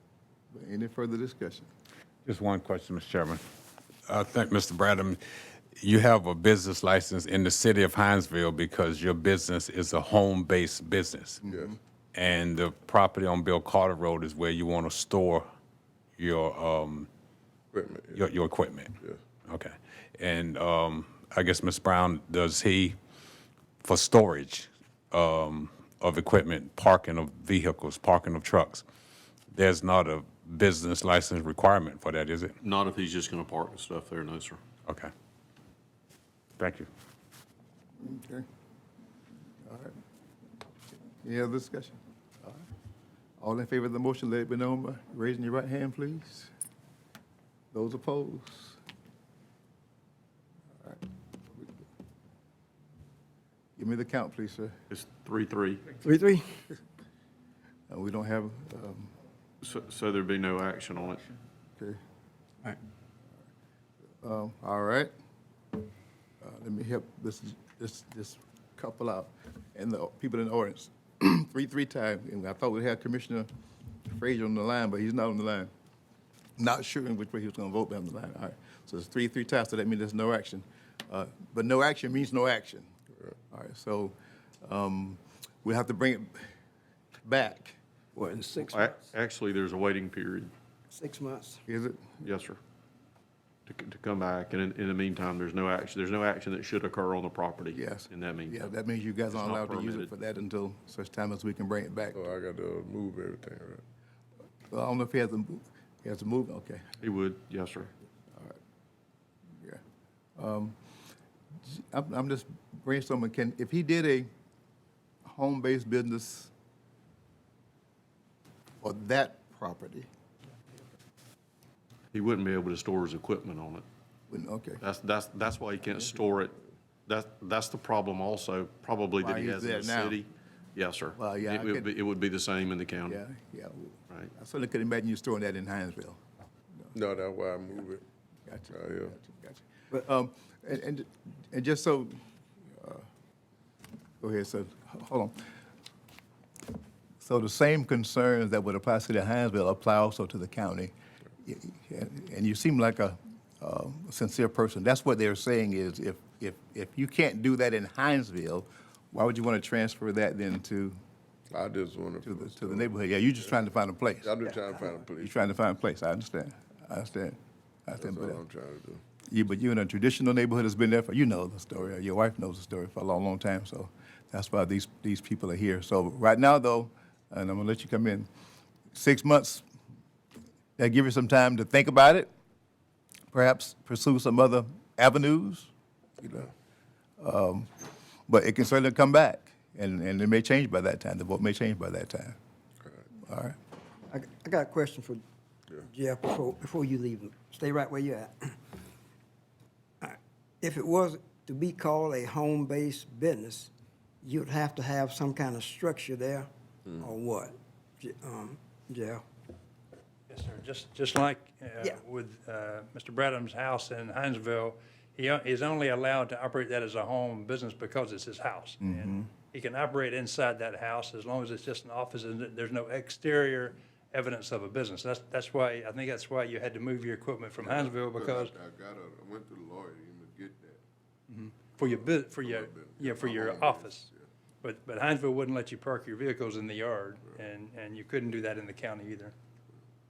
But any further discussion? Just one question, Mr. Chairman. I think, Mr. Bradham, you have a business license in the city of Hinesville because your business is a home-based business. Yes. And the property on Bill Carter Road is where you want to store your, um, Equipment, yeah. your, your equipment? Okay. And, um, I guess, Ms. Brown, does he, for storage, um, of equipment, parking of vehicles, parking of trucks, there's not a business license requirement for that, is it? Not if he's just going to park and stuff there, no, sir. Okay. Thank you. Okay. All right. Any other discussion? All right. All in favor of the motion, let it be known by raising your right hand, please. Those opposed? All right. Give me the count, please, sir. It's three, three. Three, three. Uh, We don't have, um, So, so there'd be no action on it. Okay. Um, All right. Uh, Let me help this, this, this couple out and the people in the audience. Three, three times, and I thought we had Commissioner Frazier on the line, but he's not on the line. Not sure in which way he was gonna vote, but on the line, all right. So it's three, three times, so that means there's no action. Uh, But no action means no action. All right, so um, we have to bring it back, What, in six, A- Actually, there's a waiting period, six months? is it? yes, sir, to, c- to come back. And in, in the meantime, there's no action, there's no action that should occur on the property. Yes. In that Yeah, meantime. that means you guys aren't allowed not to use it permitted. for that until such time as we can bring it back. So Oh, I got to move everything, right? Well, I don't know if he has to, move- he has to move, okay, He would, yes, sir. yeah. Um, j- I'm, I'm just brainstorming, can, if he did a home-based business for that property, He wouldn't be able to store his equipment on it. wouldn't- okay. That's, that's, that's why he can't store it. That, that's the problem also, probably Why that he he's has in there the now. city. Yes, sir. Well, yeah, It I would could- be, it would be the same in the county. Yeah, yeah. Right. I certainly couldn't imagine you storing that in Hinesville. No, that's why I move it. Gotcha. Oh, yeah. Gotcha, gotcha. Um, and, and, and just so, uh, go ahead, so, h- hold on. So the same concerns that would apply to the Hinesville apply also to the county. Y- y- And you seem like a, uh sincere person. That's what they're saying is if, if, if you can't do that in Hinesville, why would you want to transfer that then to, I just want to the, to, to the neighborhood? Yeah, you're just trying to find a place. I'm just trying to find a You're place. trying to find a place. I understand. I understand. I That's understand. all but- uh, I'm trying to do. you, but you in a traditional neighborhood that's been there for, you know the story, or your wife knows the story for a long, long time, so that's why these, these people are here. So right now, though, and I'm gonna let you come in, six months, that give you some time to think about it, perhaps pursue some other avenues, you know. Um, But it can certainly come back, and, and it may change by that time, the vote may change by that time. All right? I, I got a question for Jeff before, before you leave. Stay right where you're at. Uh, If it was to be called a home-based business, you'd have to have some kind of structure there, or what? Je- Um, Jeff? Yes, sir. Just, just like uh, Yeah. with uh, Mr. Bradham's house in Hinesville, he o- is only allowed to operate that as a home business because it's his house. And he can operate inside that house as long as it's just an office and th- there's no exterior evidence of a business. That's, that's why, I think that's why you had to move your equipment from Hinesville because I got a, I went to the lawyer, you to get that. for your, bu- for your, yeah, for your office. But, but Hinesville wouldn't let you park your vehicles in the yard and, and you couldn't do that in the county either.